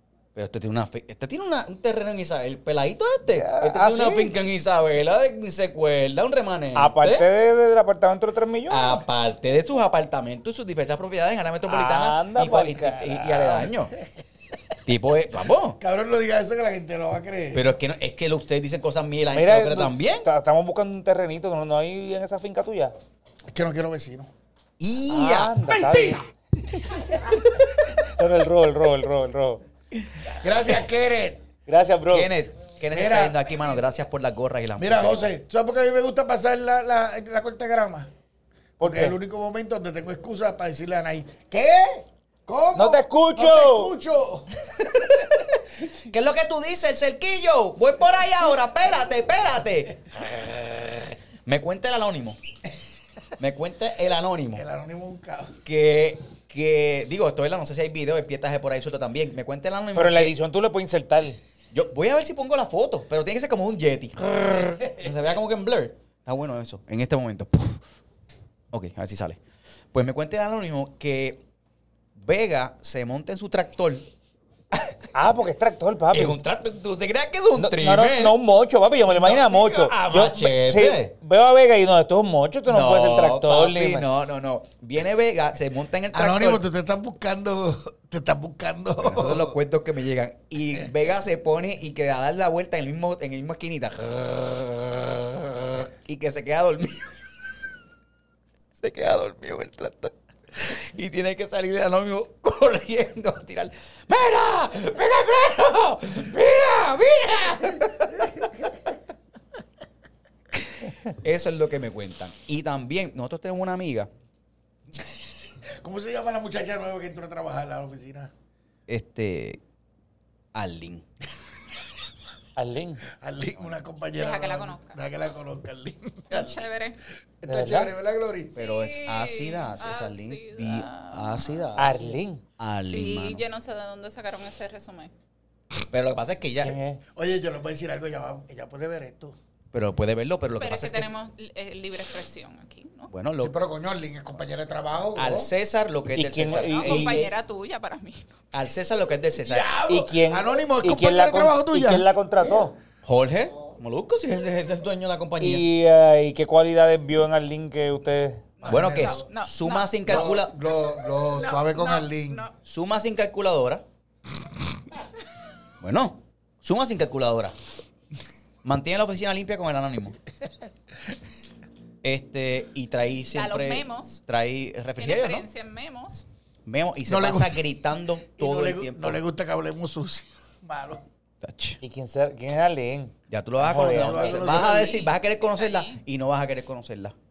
Pero este tiene una fi- este tiene una- un terreno en Isabel, el peladito este. Este ah, tiene una ¿sí? finca en Isabela de ni se cuerda, un ¿Eh? remanente. Aparte de- del apartamento de los 3 millones. Ah, Aparte de sus apartamentos y sus diversas propiedades en área metropolitana Anda y, cual- y, pa'l y- y- y carajo. aledaño. tipo es, vamos. Cabrón, no diga eso que la gente lo va a creer. Pero es que no- es que lo- ustedes dicen cosas mías y la gente Mira, lo cree no- también. ta- estamos buscando un terrenito que no, no hay en esa finca tuya. es que no quiero vecinos. Y Anda, está bien. Pero el robo, el robo, el robo, el robo. Gracias, Keret. Gracias, bro. Kenneth, Kenneth Mira. está viendo aquí, mano. Gracias por las gorras y las Mira, mujeres. José, ¿tú ¿sabes por qué a mí me gusta pasar la, la, la corta grama? ¿Por Porque es qué? el único momento donde tengo excusa para decirle a Anaí, ¿qué? ¿Cómo? ¡No te escucho! ¡No te escucho! ¿Qué es lo que tú dices, el cerquillo? Voy por ahí ahora, espérate, espérate. Me cuenta el anónimo. Me cuenta el anónimo. El anónimo buscado. Que, que digo, esto es la, no sé si hay video, hay pietaje por ahí suelto también. Me cuenta el anónimo. Pero en la edición tú le puedes insertar. Yo voy a ver si pongo la foto, pero tiene que ser como un Yeti. Que se vea como que en blur. Está bueno eso, en este momento. Puf. Ok, a ver si sale. Pues me cuenta el anónimo que Vega se monta en su tractor. Ah, porque es tractor, papi. Es un tractor. ¿Tú te creas que es un No, no, trimmer? no, no, un mocho, papi. Yo me lo imagino a mocho. Ah, Yo, machete. sí, veo a Vega y no, esto es un mocho, esto no, puede ser tractor. papi, ni- no, no, no. Viene Vega, se monta en el tractor. Anónimo, tú te estás buscando. Te estás buscando. Bueno, Esos son los cuentos que me llegan. Y Vega se pone y que a dar la vuelta en el mismo, en el mismo esquinita. Y que se queda dormido. Se queda dormido el tractor. Y tiene que salir el anónimo corriendo a tirar. ¡Mira! ¡Mira el freno! ¡Mira! ¡Mira! Eso es lo que me cuentan. Y también, nosotros tenemos una amiga. ¿Cómo se llama la muchacha nueva que entró a este, trabajar a la oficina? este Arlene. Arlene. Arlín, una compañera. Deja que la nueva. conozca. Deja que la conozca, Arlín. Qué chévere. Está verdad? chévere, ¿verdad, Glory? Pero Sí, es ácida, es Arlene. Bi- ácida. Ácida. Arlene. Arlene, Sí, mano. yo no sé de dónde sacaron ese resumen. Pero lo que pasa es que ella. ¿Quién es? Oye, yo les voy a decir algo, ella, va- ella puede ver esto. Pero puede verlo, pero lo que Pero es pasa que es que. tenemos eh, libre expresión aquí, ¿no? Bueno, Sí, lo, pero coño, Arlín es compañera de trabajo. ¿no? al César lo que es ¿Y del quién- César. y- No, y- compañera tuya para mí. Al César lo que es del César. ¡Diablo! ¿Y quién? Anónimo, es y compañera quién la de con- trabajo ¿Y tuya. quién la contrató? Jorge, Molusco, si es el, es el dueño de la compañía. ¿Y, eh, ¿y qué cualidades vio en Arlene que usted... bueno, que No, es- no, suma no. sin Lo, calcula, lo- lo suave con Arlín. No, suma sin calculadora. bueno, suma sin calculadora. Mantiene la oficina limpia con el anónimo. Este, y trae siempre. memos. Trae tiene refrigerio, ¿no? experiencia en memos. Memo, y se No le pasa gusta. gritando Y todo no le, el gu- tiempo. No le gusta que hablemos sucio. Malo. Tach. ¿Y quién, se- quién es Arlene? Ya tú lo vas a Joder, conocer. no, no, no, vas no, a no. decir, vas a querer conocerla Ahí. y no vas a querer conocerla.